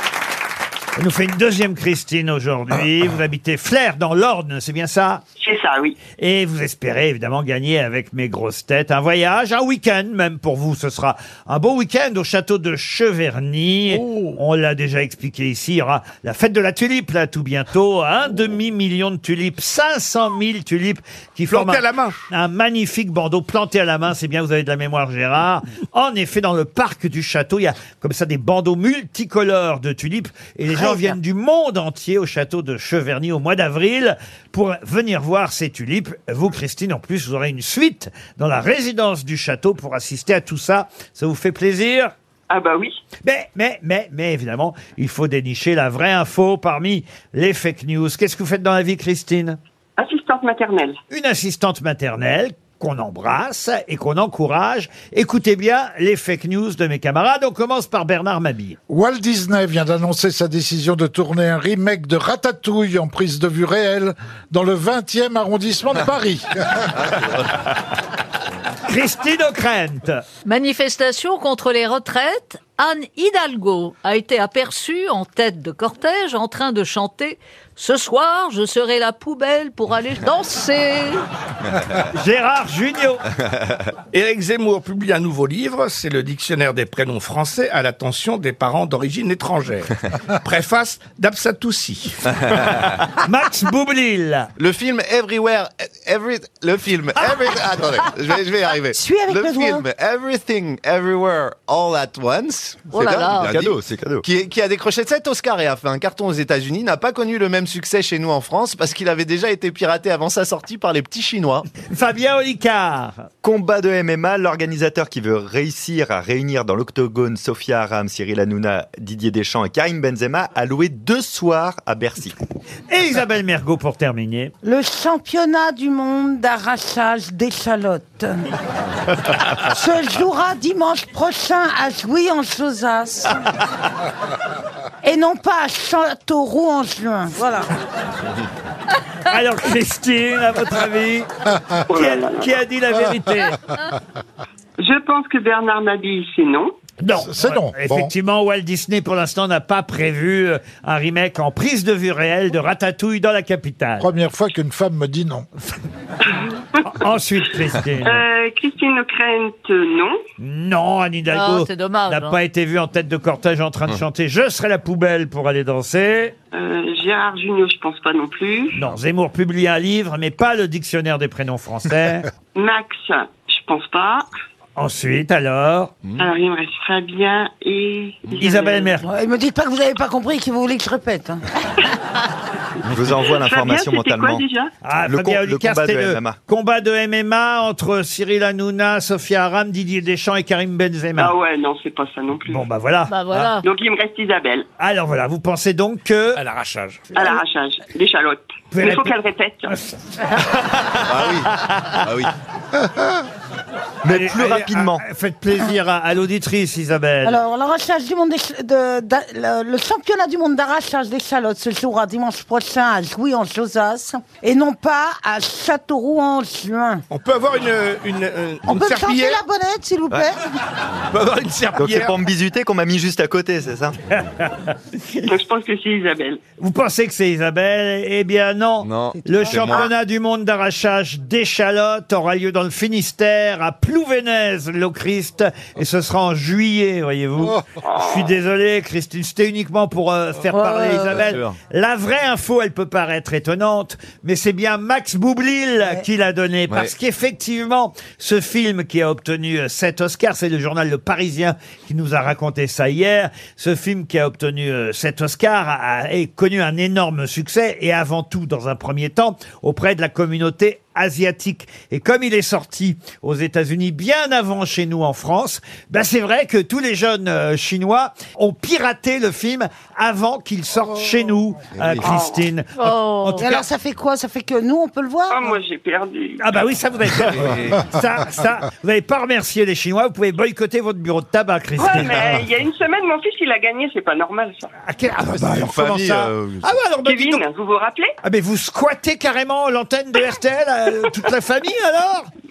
Elle nous fait une deuxième Christine aujourd'hui. Vous habitez Flair dans l'Orne, c'est bien ça C'est ça, oui. Et vous espérez évidemment gagner avec mes grosses têtes un voyage, un week-end même pour vous. Ce sera un beau week-end au château de Cheverny. Oh. On l'a déjà expliqué ici. Il y aura la fête de la tulipe là tout bientôt. Oh. Un demi-million de tulipes, 500 000 tulipes qui forment Plantées un, à la main. un magnifique bandeau planté à la main. C'est bien, vous avez de la mémoire, Gérard. En effet, dans le parc du château, il y a comme ça des bandeaux multicolores de tulipes et les gens viennent du monde entier au château de Cheverny au mois d'avril pour venir voir ces tulipes. Vous, Christine, en plus, vous aurez une suite dans la résidence du château pour assister à tout ça. Ça vous fait plaisir? Ah bah oui. Mais, mais, mais, mais évidemment, il faut dénicher la vraie info parmi les fake news. Qu'est-ce que vous faites dans la vie, Christine Assistante maternelle. Une assistante maternelle qu'on embrasse et qu'on encourage. Écoutez bien les fake news de mes camarades. On commence par Bernard Mabille. Walt Disney vient d'annoncer sa décision de tourner un remake de Ratatouille en prise de vue réelle dans le 20e arrondissement de Paris. Christine O'Krent. Manifestation contre les retraites, Anne Hidalgo a été aperçue en tête de cortège en train de chanter Ce soir, je serai la poubelle pour aller danser. Gérard Junior. Éric Zemmour publie un nouveau livre, c'est le dictionnaire des prénoms français à l'attention des parents d'origine étrangère. Préface d'Absatoussi. Max Boublil. Le film Everywhere, Every, le film, every, attendez, je vais, je vais y arriver. Suis avec le le doigt. film Everything, Everywhere, All at Once. Oh là C'est bien, là. bien dit. Cadeau, c'est cadeau. Qui, est- qui a décroché 7 Oscars et a fait un carton aux États-Unis, n'a pas connu le même succès chez nous en France parce qu'il avait déjà été piraté avant sa sortie par les petits Chinois. Fabien Olicard. Combat de MMA, l'organisateur qui veut réussir à réunir dans l'octogone Sophia Aram, Cyril Hanouna, Didier Deschamps et Karim Benzema a loué deux soirs à Bercy. Et Isabelle Mergot pour terminer. Le championnat du monde d'arrachage d'échalotes se jouera dimanche prochain à Jouy en Josas et non pas à Châteauroux en juin. Voilà. Alors Christine, à votre avis, Ah, Oh qui a, qui a dit la vérité Je pense que Bernard Mabille, c'est non. Non. C'est non. Euh, Effectivement, Walt Disney, pour l'instant, n'a pas prévu euh, un remake en prise de vue réelle de Ratatouille dans la capitale. Première fois qu'une femme me dit non. Ensuite, Christine. Euh, Christine O'Krent, non. Non, Anne Ah, Hidalgo c'est dommage, n'a hein. pas été vue en tête de cortège en train Hum. de chanter « Je serai la poubelle pour aller danser Euh, Gérard Junior, je pense pas non ». plus. Non, Zemmour publie un livre, mais pas le dictionnaire des prénoms français. Max, je pense pas. Ensuite, alors, Hum. Alors il me reste Fabien et Hmm. Isabelle Mergo. Ouais, Ne me dites pas que vous n'avez pas compris que vous voulez que je répète. hein. Je vous envoie l'information Fabien, c'était quoi mentalement. déjà Ah, Le Fabien com- le Olicard, combat c'était de le MMA. combat de MMA entre Cyril Hanouna, Sophia Aram, Didier Deschamps et Karim Benzema. Ah ouais, non, c'est pas ça non plus. Bon, bah voilà. Ah, Bah voilà. Donc il me reste Isabelle, Alors voilà, vous pensez donc que... À l'arrachage. Ah. à l'arrachage, l'échalote. pouvez Il faut répéter- qu'elle répète. Ah oui, ah oui. Mais Allez, plus allez, rapidement. ah, ah, Faites plaisir à, à l'auditrice Isabelle. Alors, l'arrachage du monde d'éch- de- d'a- le, le championnat du monde d'arrachage d'échalotes se jouera dimanche prochain à Jouy en Josas et non pas à Châteauroux en juin. On peut avoir une, une, une, On une peut me changer serpillière la bonnette, s'il vous plaît On peut avoir une Donc c'est serpillière pour me bisuter qu'on m'a mis juste à côté, c'est ça Donc je pense que c'est Isabelle. Vous pensez que c'est Isabelle Eh bien non. Non, Le c'est moi. championnat du monde d'arrachage d'échalotes aura lieu dans le Finistère, à Plouvenez, le Christ, et ce sera en juillet, voyez-vous. Oh. Je suis désolé, Christine, c'était uniquement pour euh, faire parler Isabelle. Bien sûr. La vraie info, elle peut paraître étonnante, mais c'est bien Max Boublil qui l'a donnée, parce qu'effectivement, ce film qui a obtenu euh, sept Oscars, c'est le journal Le Parisien qui nous a raconté ça hier, ce film qui a obtenu euh, sept Oscars a, a- a connu un énorme succès, et avant tout, dans un premier temps, auprès de la communauté asiatique. Et comme il est sorti aux États-Unis bien avant chez nous en France, bah c'est vrai que tous les jeunes euh, chinois ont piraté le film avant qu'il sorte chez nous, euh, Christine. En- en tout Et alors cas- ça fait quoi Ça fait que nous, on peut le voir Ah, moi, j'ai perdu. ah bah oui, ça vous avez ça, ça, vous n'avez pas remercié les Chinois. Vous pouvez boycotter votre bureau de tabac, Ouais, Christine. mais il y a une semaine, mon fils, il a gagné. C'est pas normal, ça. Ah, quel- ah bah, bah, alors, une comment famille, ça euh, Ah bah alors, bah, dis donc. Kevin, vous vous rappelez Ah mais vous squattez carrément l'antenne de RTL, euh, toute la famille alors